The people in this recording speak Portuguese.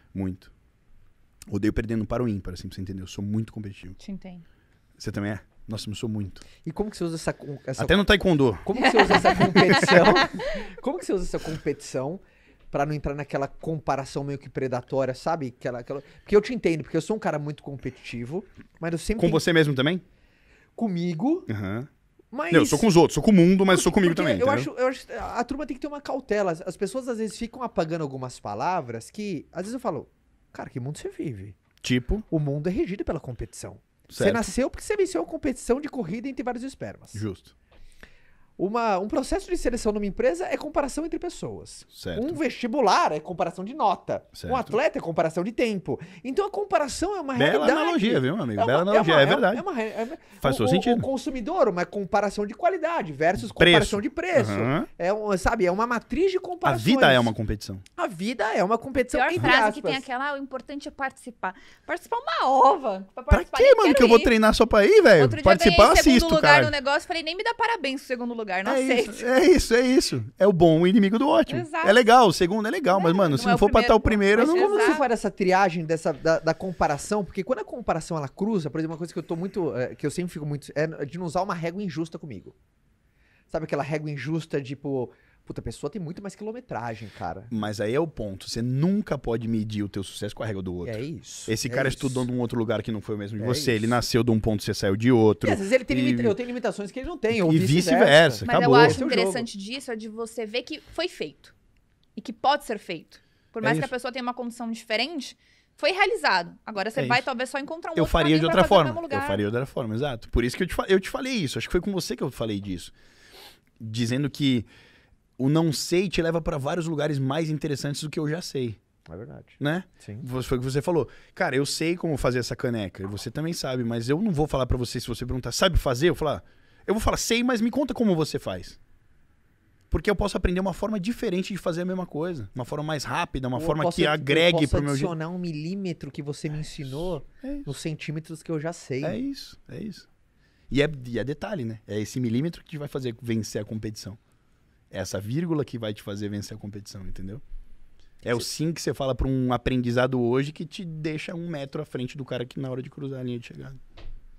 Muito. Odeio perdendo para o ímpar, assim, pra você entender. Eu sou muito competitivo. Te entendo. Você também é? Nossa, eu sou muito. E como que você usa essa, essa Até no taekwondo. Como que você usa essa competição? Como que você usa essa competição pra não entrar naquela comparação meio que predatória, sabe? Aquela, aquela... Porque eu te entendo, porque eu sou um cara muito competitivo, mas eu sempre Com você mesmo também? comigo, Aham. Mas Não, eu sou com os outros, sou com o mundo, mas sou comigo Porque também. Eu acho, eu acho a turma tem que ter uma cautela. As pessoas às vezes ficam apagando algumas palavras que às vezes eu falo, cara, que mundo você vive? Tipo, O mundo é regido pela competição. Você certo. nasceu porque você venceu a competição de corrida entre vários espermas. Justo. Uma, um processo de seleção numa empresa é comparação entre pessoas. Certo. Um vestibular é comparação de nota. Certo. Um atleta é comparação de tempo. Então a comparação é uma Bela realidade. analogia, viu, meu amigo? É uma- Bela analogia, uma- é, verdade. É uma, é uma- Faz o, sentido. O consumidor, uma comparação de qualidade versus Preço. comparação de preço. Aham. É um, sabe, é uma matriz de A comparações. vida é uma competição. A vida é uma competição Pior entre frase que tem aspas. aquela, ah, o importante é participar. Participar é uma ova. Pra, Pra participar, quê, nem mano? que eu vou ir. treinar só pra ir, velho? Outro dia eu Participar, ganhei segundo assisto, lugar cara. no negócio, falei, nem me dá parabéns segundo lugar, não É aceito. isso, é isso, é isso. É o bom, o inimigo do ótimo. Exato. É legal, o segundo é legal, mas, mano, se não é for pra estar o primeiro, primeiro, eu Mas não como você faz essa triagem dessa, da, da comparação? Porque quando a comparação ela cruza, por exemplo, uma coisa que eu tô muito. é, que eu sempre fico muito. é de não usar uma régua injusta comigo. Sabe aquela régua injusta, tipo. Puta, a pessoa tem muito mais quilometragem, cara. Mas aí é o ponto. Você nunca pode medir o teu sucesso com a regra do outro. É isso. Esse é cara isso. estudou num outro lugar que não foi o mesmo de É você. Ele isso. nasceu de um ponto, você saiu de outro. E às vezes ele tem E- limita- eu tenho limitações que ele não tem, ou e vice-versa. vice-versa. Mas Acabou. eu acho é o interessante disso é de você ver que foi feito. E que pode ser feito. Por É mais que a pessoa tenha uma condição diferente, foi realizado. Agora você É vai isso. talvez só encontrar um Eu outro faria de outra forma. mesmo Eu faria de outra forma, exato. Por isso que eu te, fa- eu te falei isso. Acho que foi com você que eu falei disso. Dizendo que o não sei te leva pra vários lugares mais interessantes do que eu já sei, É verdade. né? Sim. Você- Foi o que você falou. Cara, eu sei como fazer essa caneca. E você também sabe, mas eu não vou falar pra você se você perguntar, sabe fazer? Eu vou falar, eu vou falar, sei, mas me conta como você faz. Porque eu posso aprender uma forma diferente de fazer a mesma coisa. Uma forma mais rápida, uma eu forma posso- que agregue posso pro meu jeito. adicionar um milímetro que você me ensinou É isso. nos centímetros que eu já sei. É isso, é isso. E é, e é detalhe, né? É esse milímetro que te vai fazer vencer a competição. É essa vírgula que vai te fazer vencer a competição, entendeu? É o sim que você fala pra um aprendizado hoje que te deixa um metro à frente do cara que na hora de cruzar a linha de chegada.